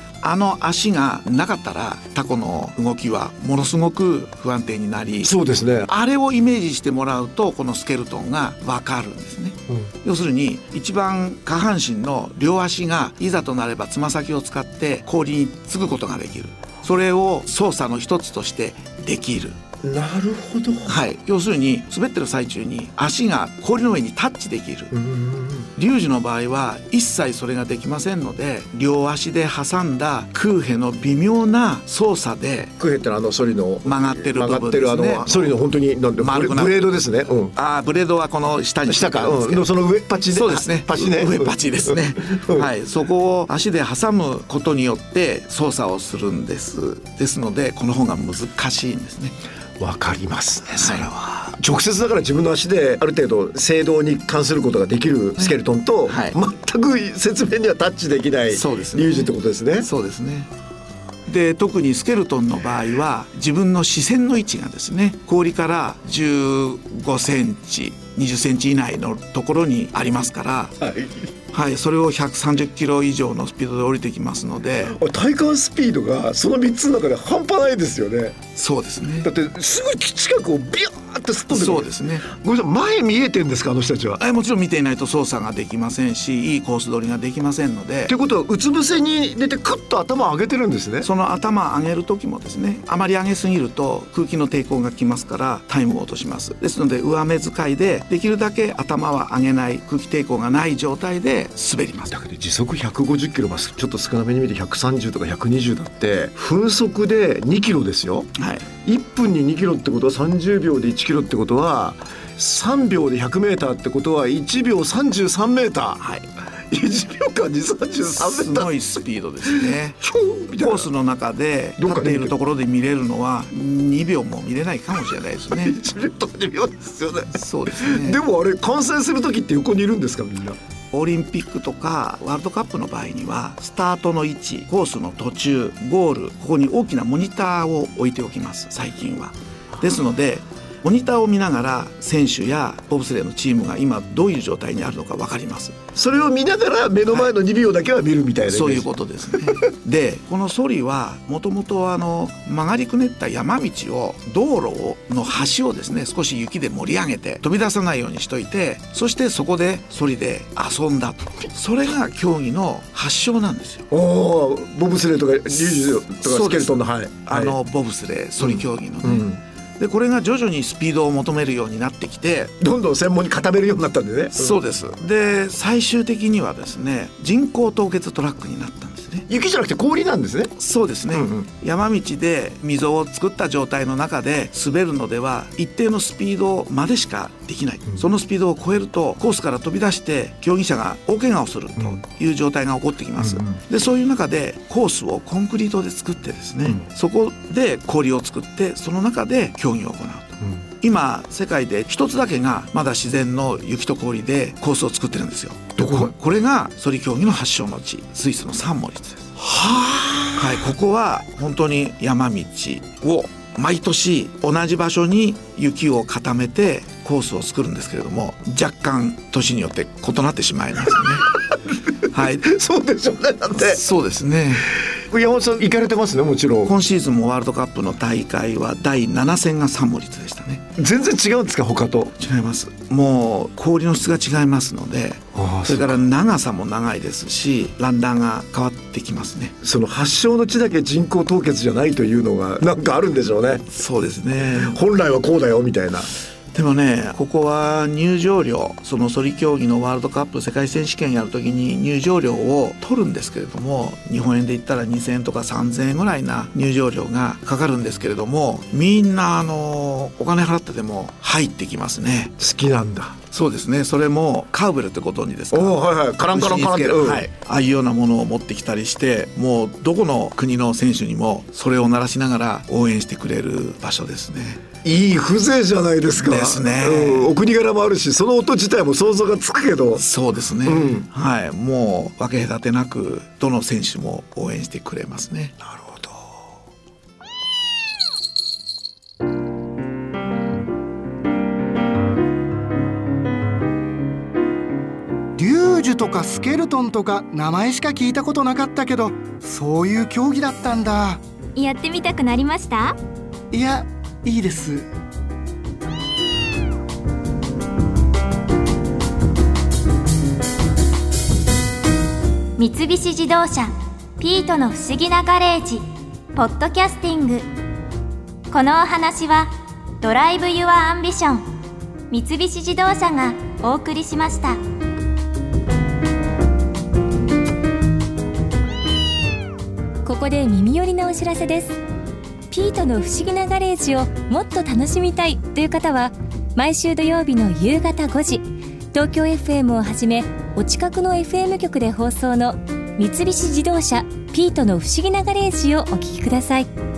あの足がなかったらタコの動きはものすごく不安定になりそうですねあれをイメージしてもらうとこのスケルトンがわかるんですね、うん要するに一番下半身の両足がいざとなればつま先を使って氷につくことができるそれを操作の一つとしてできるなるほどはい要するに滑ってる最中に足が氷の上にタッチできるうんリュージュの場合は一切それができませんので両足で挟んだ空ヘの微妙な操作でクヘってのはあのソリの曲がってる部曲が分ってでるすあねのソリの本当になんでブレ丸くなるブレードですねうんああブレードはこの下に下か、うん、でもその上パチねそうですね。パチね。上パチですねうんはい、そこを足で挟むことによって操作をするんです。ですので、この方が難しいんですね。わかりますねそれは、は。直接だから自分の足である程度制動に関することができるスケルトンと、はい全く説明にはタッチできないリそうュですねージってことですねそうですね。で特にスケルトンの場合は自分の視線の位置がですね氷から15センチ20センチ以内のところにありますから、はいはい、それを130キロ以上のスピードで降りてきますので体感スピードがその3つの中で半端ないですよねそうですねだってすぐ近くをビャーってすっ飛んでくるそうですねごめんなさい前見えてんですかあの人たちはえもちろん見ていないと操作ができませんしいいコース取りができませんのでということはうつ伏せに寝てクッと頭上げてるんですねその頭上げる時もですねあまり上げすぎると空気の抵抗がきますからタイムを落としますですので上目遣いでできるだけ頭は上げない空気抵抗がない状態で滑りますだけど時速150キロがちょっと少なめに見て130とか120だって分速で2キロですよはい1分に2キロってことは30秒で1キロってことは3秒で100メーターってことは1秒33メーターはい1秒間に33すメーターごいスピードですねひょーみたいコなースの中でどっ立かでって見ているところで見れるのは2秒も見れないかもしれないですね1秒と2秒ですよねそうですねでもあれ完成する時って横にいるんですかみんなおオリンピックとかワールドカップの場合にはスタートの位置コースの途中ゴールここに大きなモニターを置いておきます最近は。ですのでモニターを見ながら選手やボブスレーのチームが今どういう状態にあるのか分かります。それを見ながら目の前の2秒だけは見るみたいな、そういうとことで すね。でこのソリはもともとあの曲がりくねった山道を道路をの端をですね少し雪で盛り上げて飛び出さないようにしといてそしてそこでソリで遊んだとそれが競技の発祥なんですよ。おおボブスレーとかリュージュとかスそうケでルすトンのはいあはのボブスレーソリ競技のね、いうんでこれが徐々にスピードを求めるようになってきてどんどん専門に固めるようになったんでね、そうですで最終的にはですね人工凍結トラックになったんですね雪じゃなくて氷なんですねそうですね、うんうん山道で溝を作った状態の中で滑るのでは一定のスピードまでしかできない、そのスピードを超えるとコースから飛び出して競技者が大怪我をするという状態が起こってきます、うんうんでそういう中でコースをコンクリートで作ってですね、そこで氷を作ってその中で競技を行うと。今世界で一つだけがまだ自然の雪と氷でコースを作ってるんですよ。どこがこれがソリ競技の発祥の地スイスのサンモリッツです。はい、ここは本当に山道を毎年同じ場所に雪を固めてコースを作るんですけれども若干年によって異なってしまいます ね。はい、そうでしょうねだってそうですね山本さん行かれてますねもちろん今シーズンもワールドカップの大会は第7戦がサンモリッツでしたね全然違うんですか他と違いますもう氷の質が違いますのでああそれから長さも長いですしランダーが変わってきますねその発祥の地だけ人工凍結じゃないというのがなんかあるんでしょうねそうですね本来はこうだよみたいなでもねここは入場料そのソリ競技のワールドカップ世界選手権やるときに入場料を取るんですけれども日本円で言ったら2,000円とか3,000円ぐらいな入場料がかかるんですけれどもみんなあのお金払ってでも入ってきますね好きなんだそうですねそれもカーブルってご存知ですかおーはいはいカランカランカランって牛につけるうんはい、ああいうようなものを持ってきたりしてもうどこの国の選手にもそれを鳴らしながら応援してくれる場所ですねいい風情じゃないですかですねうんお国柄もあるしその音自体も想像がつくけどそうですね、うんはいもう分け隔てなくどの選手も応援してくれますねなるほどリュージュとかスケルトンとか名前しか聞いたことなかったけどそういう競技だったんだやってみたくなりましたいやいいです三菱自動車ピートの不思議なガレージポッドキャスティングこのお話はドライブ・ユア・アンビション三菱自動車がお送りしました。ここで耳寄りなお知らせですピートの不思議なガレージをもっと楽しみたいという方は毎週土曜日の夕方5時東京 FM をはじめお近くの FM 局で放送の三菱自動車ピートの不思議なガレージをお聞きください